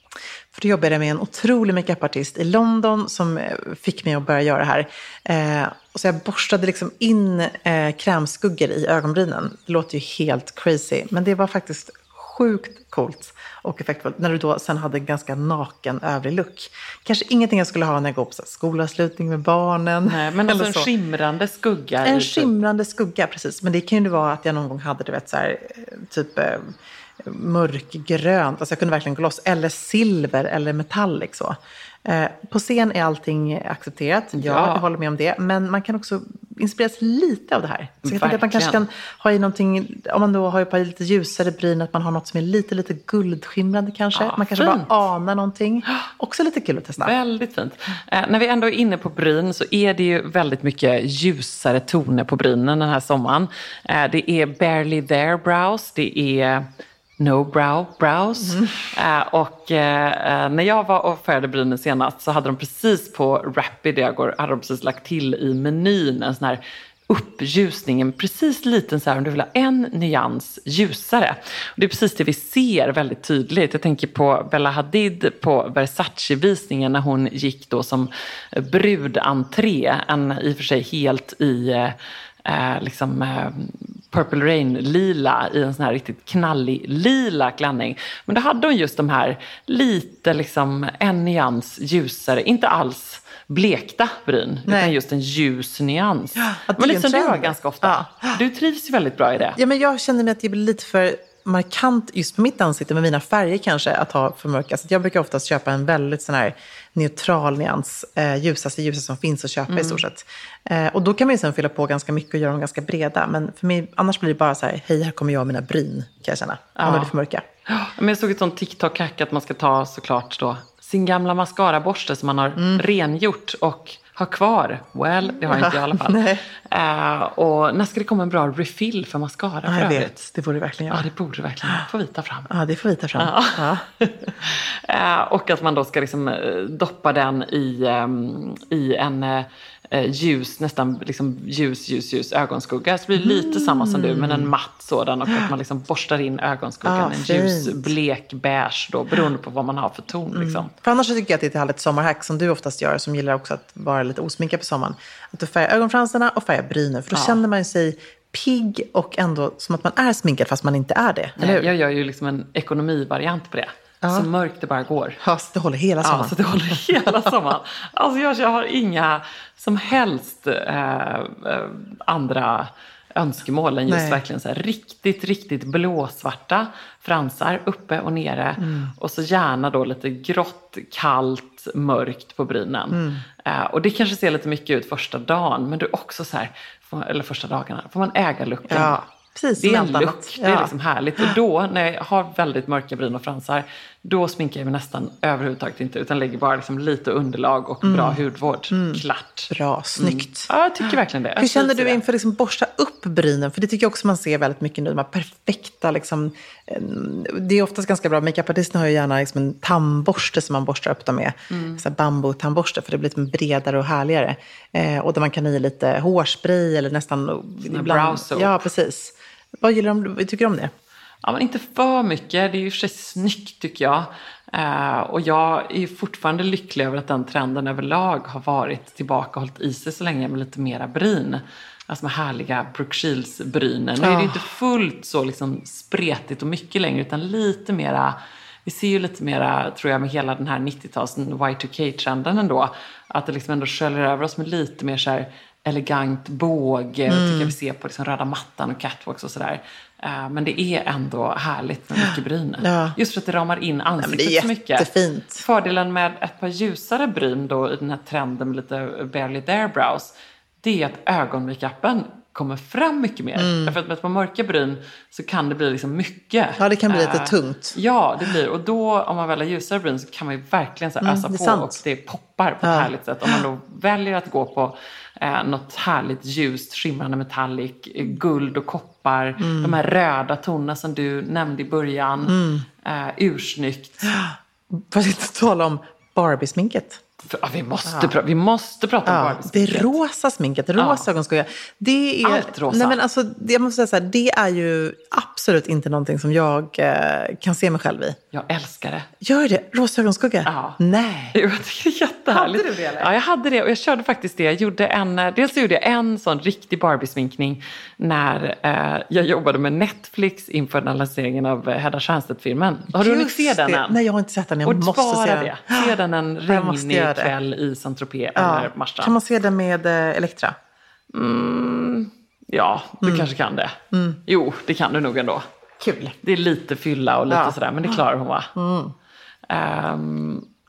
För då jobbade jag med en otrolig makeupartist i London som eh, fick mig att börja göra det här. Eh, och så jag borstade liksom in eh, krämskuggor i ögonbrynen. Det låter ju helt crazy, men det var faktiskt sjukt coolt och effektfullt när du då sen hade en ganska naken övrig look. Kanske ingenting jag skulle ha när jag går på skolavslutning med barnen. Nej, men alltså en så. skimrande skugga. En typ- skimrande skugga, precis. Men det kan ju vara att jag någon gång hade, du vet, så här, eh, typ eh, mörkgrönt. Alltså jag kunde verkligen gå loss. Eller silver eller metallic så. Eh, på scen är allting accepterat. Ja, Ja. jag håller med om det. Men man kan också inspireras lite av det här. Så jag tänker att man kanske kan ha i någonting, om man då har ett par lite ljusare bryn, att man har något som är lite, lite guldskimrande kanske. Ja, man kanske fint. bara anar någonting. Också lite kul att testa. Väldigt fint. Eh, när vi ändå är inne på bryn så är det ju väldigt mycket ljusare toner på brynen den här sommaren. Eh, det är barely there brows, det är no brow brows. Eh, och eh, när jag var och färgade brynen senast så hade de precis på Rapid, jag går, hade de precis lagt till i menyn en sån här uppljusning, en precis liten så här, om du vill ha en nyans ljusare. Och det är precis det vi ser väldigt tydligt. Jag tänker på Bella Hadid på Versace-visningen när hon gick då som brudentré, en i och för sig helt i eh, eh, liksom eh, Purple Rain-lila i en sån här riktigt knallig lila klänning. Men då hade hon just de här lite liksom en nyans ljusare, inte alls blekta bryn, Nej. utan just en ljus nyans. att Men det är lite som en du har ganska ofta. Du trivs ju väldigt bra i det. Ja, men jag känner mig att det blir lite för markant just på mitt ansikte med mina färger kanske att ha för mörka. Så jag brukar oftast köpa en väldigt sån här neutral nyans, eh, ljusaste ljuset som finns att köpa Mm. i stort sett. Eh, och då kan man ju sen fylla på ganska mycket och göra dem ganska breda. Men för mig, annars blir det bara så här, hej här kommer jag och mina bryn, kan jag känna. Om de är för mörka. Men jag såg ett sånt TikTok-hack att man ska ta såklart då sin gamla mascaraborste som man har Mm. rengjort och har kvar. Well, det har inte jag i alla fall. Nej. Eh, och när ska det komma en bra refill för mascara Ja, för jag övrigt? vet, det borde du verkligen Ja, göra. det borde det verkligen. får vi ta fram. Ja, det får vi ta fram. Ja. Eh, och att man då ska liksom eh, doppa den i, ehm, i en eh, ljus, nästan liksom ljus, ljus, ljus ögonskugga. Så det blir lite samma som du, men en matt sådan. Och att man liksom borstar in ögonskuggan. Ah, en fint. ljus, blek, beige då, beroende på vad man har för ton. Liksom. För annars tycker jag att det är ett härligt sommarhack som du oftast gör, som gillar också att vara lite osminkad på sommaren. Att du färgar ögonfransarna och färgar brynen, för då känner man sig pigg och ändå som att man är sminkad fast man inte är det. Nej, jag gör ju liksom en ekonomivariant på det. Så mörkt det bara går. Ja, så det håller hela sommaren. Ja, så det håller hela sommaren. Alltså jag, jag har inga som helst eh, eh, andra önskemål än just Nej. verkligen så här riktigt, riktigt blåsvarta fransar uppe och nere. Mm. Och så gärna då lite grått, kallt, mörkt på brynen. Mm. Eh, och det kanske ser lite mycket ut första dagen, men du också så här, får, eller första dagarna, får man äga looken. Ja, precis. Det är en look, annat. det är Ja. liksom härligt. Och då, när jag har väldigt mörka bryn och fransar, då sminkar jag mig nästan överhuvudtaget inte, utan lägger bara liksom lite underlag och bra hudvård. Klart. Bra, snyggt. Ja, jag tycker verkligen det. Jag Mm. Hur känner du inför liksom borsta upp brynen? För det tycker jag också man ser väldigt mycket nu. De här perfekta, liksom, det är oftast ganska bra. Makeupartisterna har ju gärna liksom en tandborste som man borstar upp dem med. Mm. Så bambutandborste, för det blir liksom bredare och härligare. Eh, och där man kan i lite hårspray eller nästan... brow soap. Ja, precis. Vad, gillar de, tycker du om det? Ja, men inte för mycket. Det är ju för sig snyggt tycker jag. Eh, och jag är ju fortfarande lycklig över att den trenden överlag har varit tillbaka och hållit i sig så länge med lite mera bryn. Alltså med härliga Brooke Shields-brynen. Nu är det inte fullt så liksom spretigt och mycket längre utan lite mera vi ser ju lite mera, tror jag, med hela den här 90-tals Y2K-trenden ändå. Att det liksom ändå sköljer över oss med lite mer så här elegant båge. Mm. tycker jag vi ser på liksom röda mattan och catwalks och sådär. Eh, Men det är ändå härligt med mycket bryn. Ja. Just för att det ramar in ansiktet är så mycket. Fördelen med ett par ljusare bryn då i den här trenden med lite barely there brows. Det är att ögonmakeupen kommer fram mycket mer. Mm. Därför att med ett par mörka bryn så kan det bli liksom mycket. Ja, det kan bli lite Eh, tungt. Ja, det blir. Och då om man väl har ljusare bryn så kan man ju verkligen så här ösa Mm, på sant. och det poppar på ett Ja. härligt sätt. Om man då väljer att gå på eh, något härligt ljust, skimrande metallic, eh, guld och koppar. Mm. De här röda tonerna som du nämnde i början. Mm. Eh, ursnyggt. För att inte tala om Barbie-sminket. Ja, vi, måste pra- vi måste prata om Ja, Barbie. det rosa sminket, rosa ögonskugga. Det är, Allt rosa. Nej, men alltså, det- jag måste säga så här, det är ju absolut inte någonting som jag eh, kan se mig själv i. Jag älskar det. Gör det? Rosa ögonskugga? Ja. Nej. Jo, jag tycker det är jättehärligt. Hade du det, eller? Ja, jag hade det. Och jag körde faktiskt det. Jag gjorde en, eh, dels gjorde jag en sån riktig Barbie-sminkning när eh, jag jobbade med Netflix inför den lanseringen av eh, Hedda Stiernstedt-filmen. Har du hunnit Just se den än? Nej, jag har inte sett den. Jag och måste se den. det. Se den en regnig det. kväll i Saint-Tropez Ja. eller Marstrand. Kan man se den med eh, Elektra? Ja, du Mm. kanske kan det. Jo, det kan du nog ändå. Kul. Det är lite fylla och lite Ja. Mm. sådär, men det klarar hon va? Um,